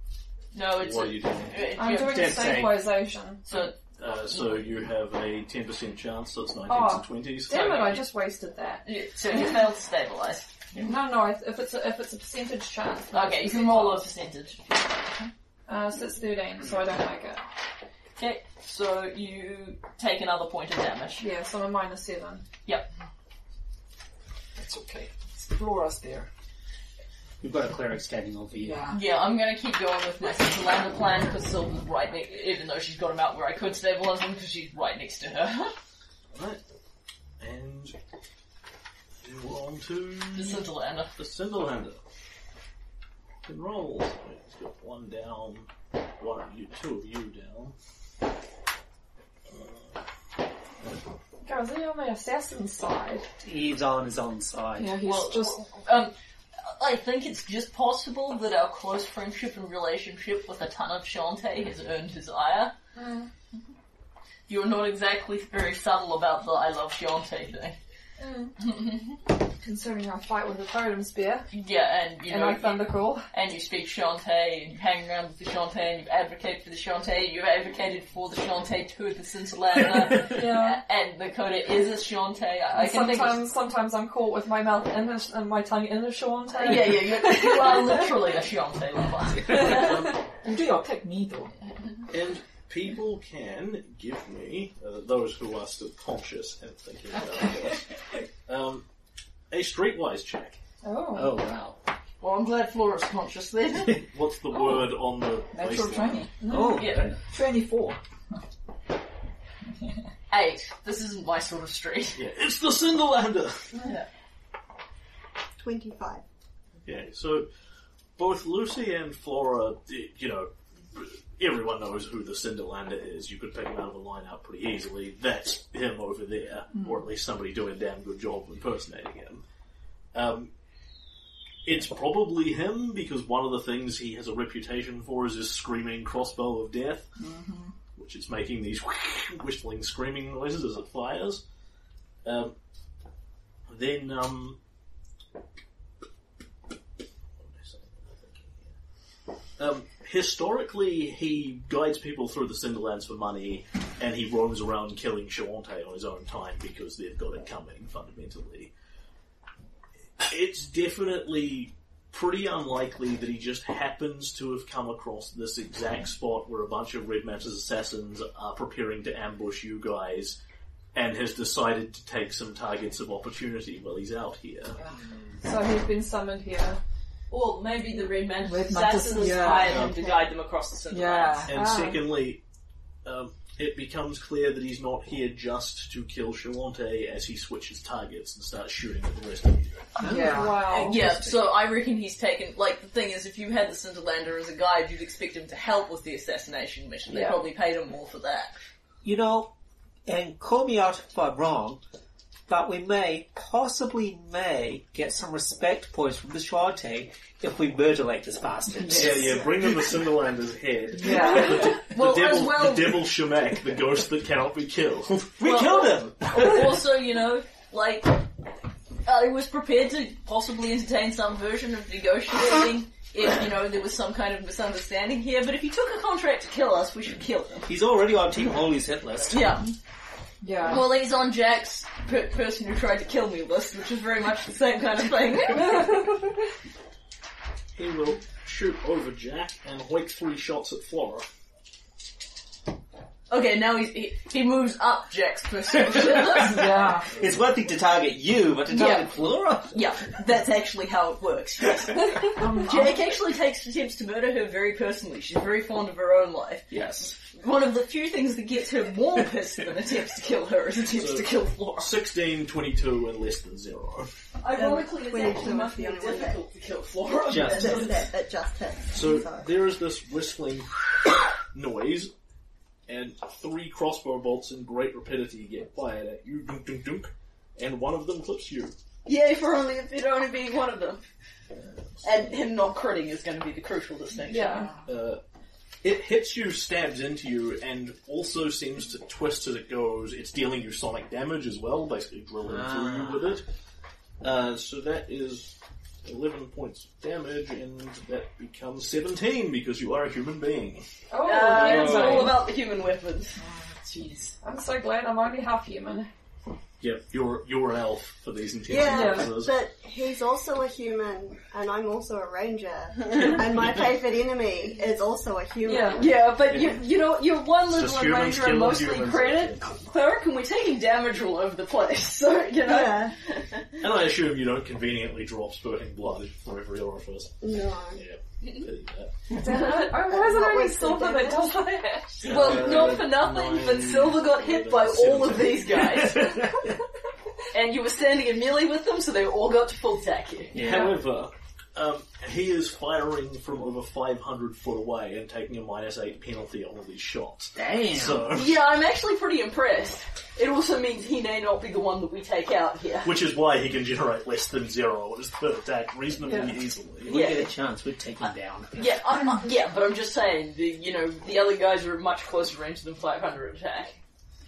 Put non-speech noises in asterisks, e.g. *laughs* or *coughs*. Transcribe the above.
No, it's. What a- are you doing? it- I'm yeah, doing a death save. stabilization. so Uh, so you have a 10% chance, so it's 19s Oh, and 20s. Damn it, I just wasted that. yeah, so you failed to stabilize. No, no, I- if it's a, if it's a percentage chance. then Okay, you it's can roll a percentile. percentage. Uh, so it's 13, so I don't make it. Okay, so you take another point of damage. Yeah, so I'm a minus 7. That's okay. Explore us there. We've got a cleric standing over you. Yeah. Yeah, I'm gonna keep going with my Lander plan because Sylva's right next, even though she's got him out where I could stabilize him because she's right next to her. *laughs* Right. And we're on to the Cinderlander. the Cinderlander. Can roll. It's got one down, one of you, two of you down. Guys, are you on the assassin's side? He's on his own side. Yeah, he's Well, just... Um, I think it's just possible that our close friendship and relationship with a ton of Shantae has earned his ire. Mm. You're not exactly very subtle about the I love Shantae thing. Considering our fight with the totem spear yeah, and you and know, I thunder call. and you speak Shantae, and you hang around with the Shantae, and you advocate for the Shantae, you've advocated for the Shantae to the Cincinnati, *laughs* Yeah. and Lakota is a Shantae. I, I can think of... Sometimes, sometimes I'm caught with my mouth in the, and my tongue in the shorn tail. Yeah, yeah, you, you are literally a Shantae lover. You do not pick me though. And people can give me, uh, those who are still conscious and thinking about this, um, a streetwise check. Oh. Oh wow. well, I'm glad Flora's conscious then. *laughs* What's the word on the Natural baseline? training. Oh, Mm-hmm. Yeah. Twenty-four. Eight. This isn't my sort of street. Yeah, it's the Cinderlander! Twenty-five. Yeah, so both Lucy and Flora, eh, you know, everyone knows who the Cinderlander is. You could pick him out of a lineup pretty easily. That's him over there, or at least somebody doing a damn good job of impersonating him. Um, it's probably him because one of the things he has a reputation for is his screaming crossbow of death, which is making these *laughs* whistling, screaming noises as it fires. Um, then, um, Um, historically, he guides people through the Cinderlands for money, and he roams around killing Shawante on his own time because they've got it coming, fundamentally. It's definitely pretty unlikely that he just happens to have come across this exact spot where a bunch of Red Matter's assassins are preparing to ambush you guys, and has decided to take some targets of opportunity while he's out here. So he's been summoned here. Or maybe the Red Man's Red Mantis, assassins yeah. hired him to guide them across the Cinderlands. Yeah. And Ah. secondly, um, it becomes clear that he's not here just to kill Shawante as he switches targets and starts shooting at the rest of you. *laughs* Yeah. Wow. Yeah, so I reckon he's taken, like, the thing is, if you had the Cinderlander as a guide, you'd expect him to help with the assassination mission. They Yeah. probably paid him more for that. You know, and call me out if I'm wrong, but we may, possibly may, get some respect points from the Shante if we murderate this bastard. Yeah, yeah, *laughs* bring him the Cinderlander's head. Yeah. *laughs* Well, the devil, as well- the devil Shemek, the ghost that cannot be killed. *laughs* We Well- killed him! also, you know, like, I was prepared to possibly entertain some version of negotiating if, you know, there was some kind of misunderstanding here, but if he took a contract to kill us, we should kill him. *laughs* He's already on Team Holy's *laughs* hit list. Yeah. Yeah. Well, he's on Jack's per- person who tried to kill me list, which is very much the same kind of thing. he will shoot over Jack and hoik three shots at Flora. okay, now he's, he, he moves up Jack's person list. yeah. *laughs* It's one thing to target you, but to target Yeah. Flora? Yeah, that's actually how it works. *laughs* yes. Jake actually takes attempts to murder her very personally. She's very fond of her own life. Yes. One of the few things that gets her more pissed than attempts to kill her is attempts So- to kill Flora. 16, 22, and less than zero. Ironically, it's Wait, actually much more the only one that- difficult to kill Flora. Just. than- *laughs* Just that, that just hits. So there is this whistling *coughs* noise, and three crossbow bolts in great rapidity get fired at you, dunk, dunk, dunk, and one of them clips you. Yay for only it only being one of them. And him not critting is going to be the crucial distinction. Yeah. Uh, it hits you, stabs into you, and also seems to twist as it goes. It's dealing you sonic damage as well, basically drilling Ah. through you with it. Uh, so that is 11 points of damage, and that becomes 17 because you are a human being. Oh, Uh, yeah, it's all about the human weapons. *laughs* Jeez. I'm so glad I'm only half human. Yep, you're, you're an elf for these intents Yeah, and purposes. but he's also a human, and I'm also a ranger, and my favourite enemy is also a human. Yeah. Yeah, but you you know you're one just little humans ranger and killing mostly humans. credit cleric, and we're taking damage all over the place. *laughs* So you know, Yeah. And I assume you don't conveniently drop spurting blood from every orifice. No. Yeah, pity that. Damn it. I wasn't Not only wasted silver that damage. does *laughs* that. well, Uh, not for nothing, nine, but Silver got hit by all of these guys, and you were standing in melee with them, so they all got to full attack you. *laughs* However, um, he is firing from over 500 foot away and taking a minus 8 penalty on all these shots. Damn. So, Yeah, I'm actually pretty impressed. It also means he may not be the one that we take out here. which is why he can generate less than zero on his third attack reasonably Yeah. easily. we yeah. get a chance, we'd take him *laughs* down. Yeah, I'm not, yeah, but I'm just saying, the, you know, the other guys are at much closer range than 500 attack.